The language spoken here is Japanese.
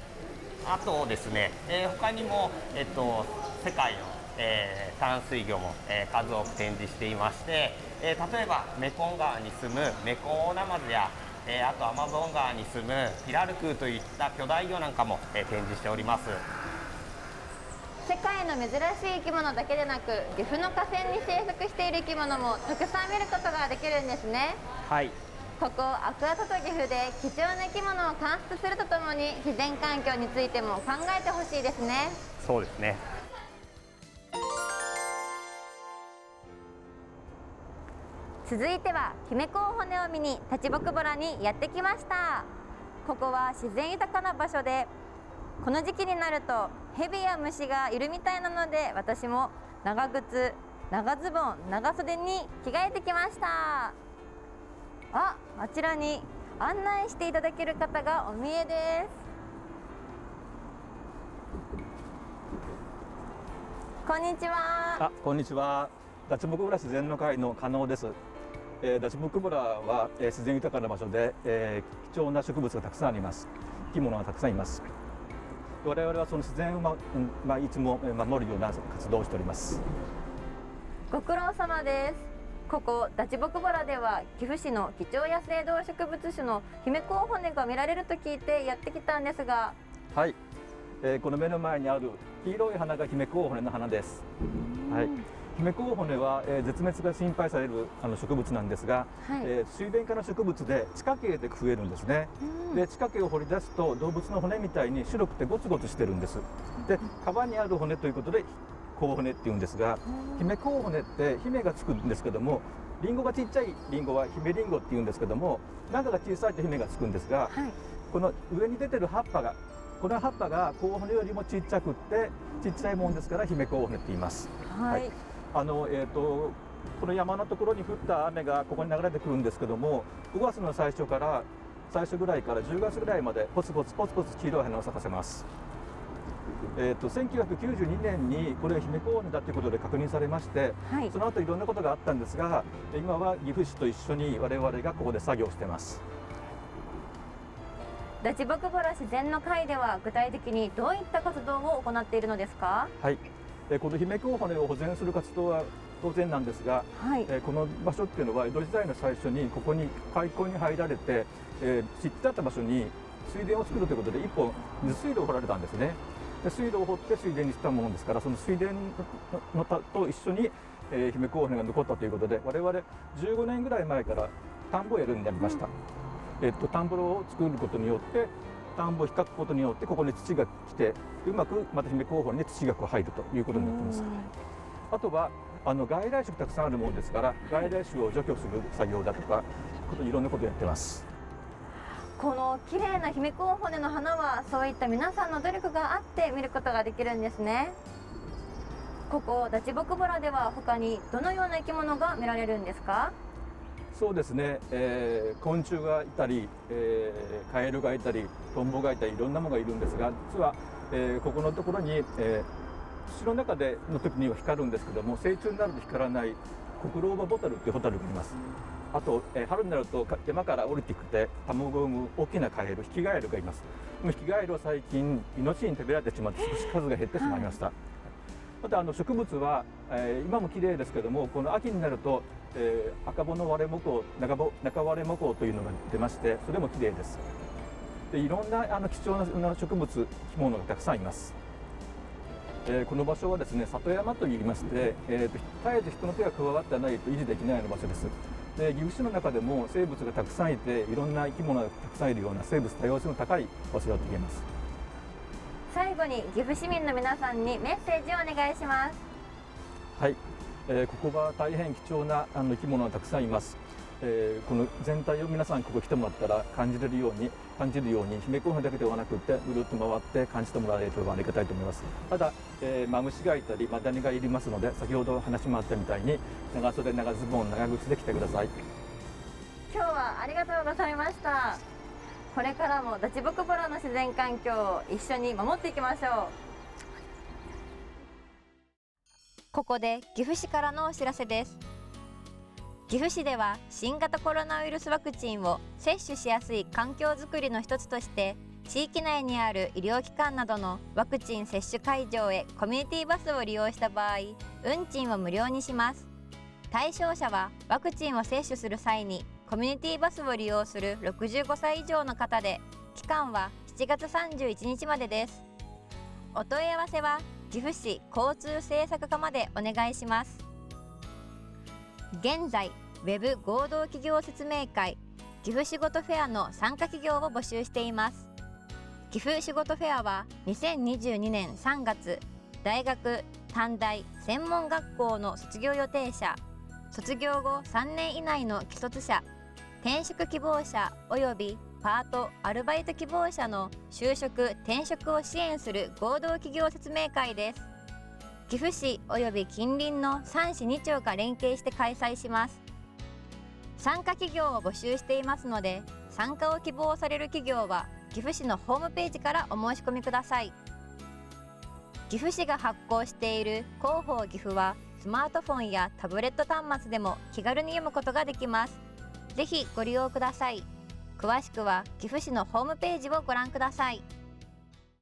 あとですね、えー他にも、えっと、世界の、えー淡水魚も、えー数多く展示していまして、えー例えばメコン川に住むメコンオオナマズや、えーあとアマゾン川に住むピラルクーといった巨大魚なんかも、えー展示しております。世界の珍しい生き物だけでなく岐阜の河川に生息している生き物もたくさん見ることができるんですねはい、ここアクアトト岐阜で貴重な生き物を観察するとともに自然環境についても考えてほしいですね。そうですね。続いては姫子骨を見に立木原にやってきました。ここは自然豊かな場所でこの時期になるとヘビや虫がいるみたいなので私も長靴長ズボン長袖に着替えてきましたああちらに案内していただける方がお見えですこんにちはあ、こんにちは。脱木村自然の会の加納です。えー、脱木村は、えー自然豊かな場所で、えー貴重な植物がたくさんあります。生き物がたくさんいます。我々はその自然を、まうんまあ、いつもえー守るような活動をしております。ご苦労様ですここ立木原では岐阜市の貴重野生動植物種の姫コウホネが見られると聞いてやってきたんですがはい。えーこの目の前にある黄色い花が姫コウホネの花です。はい。姫コウホネは、えー絶滅が心配されるあの植物なんですが、はい、えー水田科の植物で地下茎で増えるんですね。うんで地下茎を掘り出すと動物の骨みたいに白くてゴツゴツしてるんです。で川にある骨ということでコウホネっていうんですが姫コウホネって姫がつくんですけどもリンゴがちっちゃいリンゴは姫リンゴっていうんですけども中が小さいと姫がつくんですがはい、この上に出てる葉っぱがこの葉っぱがコウホネよりもちっちゃくってちっちゃいもんですから姫コウホネって言います。はい、はいあのえー、とこの山のところに降った雨がここに流れてくるんですけども5月の最初から最初ぐらいから10月ぐらいまでポツポツポツポツ黄色い花を咲かせます。えー、と1992年にこれが姫コウネだということで確認されましてはい。その後いろんなことがあったんですが今は岐阜市と一緒に我々がここで作業してます。ダチボクボラ自然の会では具体的にどういった活動を行っているのですか？はい、えーこの姫コウホネを保全する活動は当然なんですがはい、えーこの場所っていうのは江戸時代の最初にここに開墾に入られて、えー、湿地あった場所に水田を作るということで一本水水路を掘られたんですねで水路を掘って水田にしたものですからその水田のたと一緒に、えー、姫候補が残ったということで我々15年ぐらい前から田んぼをやるようになりました、えっと田んぼを作ることによって田んぼを引っかくことによってここに土が来てうまくまた姫候補に土がこう入るということになっています。あとはあの外来種たくさんあるものですから外来種を除去する作業だとかこといろんなことやってます。この綺麗な姫コウホネの花はそういった皆さんの努力があって見ることができるんですね。ここダチボクボラでは他にどのような生き物が見られるんですか？そうですね、えー昆虫がいたり、えーカエルがいたりトンボがいたりいろんなものがいるんですが実は、えーここのところに、えー土の中での時には光るんですけども成虫になると光らないコクローバボタルっていうホタルがいます。あと、えー春になるとか山から降りてきて卵を産む大きなカエルヒキガエルがいます。ヒキガエルは最近命に食べられてしまって少し数が減ってしまいました、またあの植物は、えー今も綺麗ですけどもこの秋になると、えー赤穂の割れ木工中ぼ中割れ木工というのが出ましてそれも綺麗です。でいろんなあの貴重な植物生き物がたくさんいます、えーこの場所はですね里山といいまして、えーと絶えず人の手が加わってないと維持できないような場所ですで岐阜市の中でも生物がたくさんいていろんな生き物がたくさんいるような生物多様性の高い場所だと言えます。最後に岐阜市民の皆さんにメッセージをお願いします。はい、えーここは大変貴重なあの生き物がたくさんいます、えーこの全体を皆さんここ来てもらったら感じれるように感じるように姫候補だけではなくてぐるっと回って感じてもらえればありがたいと思います。ただ、えーマムシがいたりマダニがいりますので先ほど話し回ったみたいに長袖長ズボン長靴で来てください。今日はありがとうございました。これからもダチボクボラの自然環境を一緒に守っていきましょう。ここで岐阜市からのお知らせです岐阜市では新型コロナウイルスワクチンを接種しやすい環境づくりの一つとして地域内にある医療機関などのワクチン接種会場へコミュニティバスを利用した場合運賃を無料にします。対象者はワクチンを接種する際にコミュニティバスを利用する65歳以上の方で期間は7月31日までです。お問い合わせは岐阜市交通政策課までお願いします。現在ウェブ合同企業説明会岐阜仕事フェアの参加企業を募集しています。岐阜仕事フェアは2022年3月大学短大専門学校の卒業予定者卒業後3年以内の既卒者転職希望者およびパート・アルバイト希望者の就職・転職を支援する合同企業説明会です。岐阜市および近隣の3市2町が連携して開催します。参加企業を募集していますので参加を希望される企業は岐阜市のホームページからお申し込みください。岐阜市が発行している広報岐阜はスマートフォンやタブレット端末でも気軽に読むことができます。ぜひご利用ください。詳しくは岐阜市のホームページをご覧ください。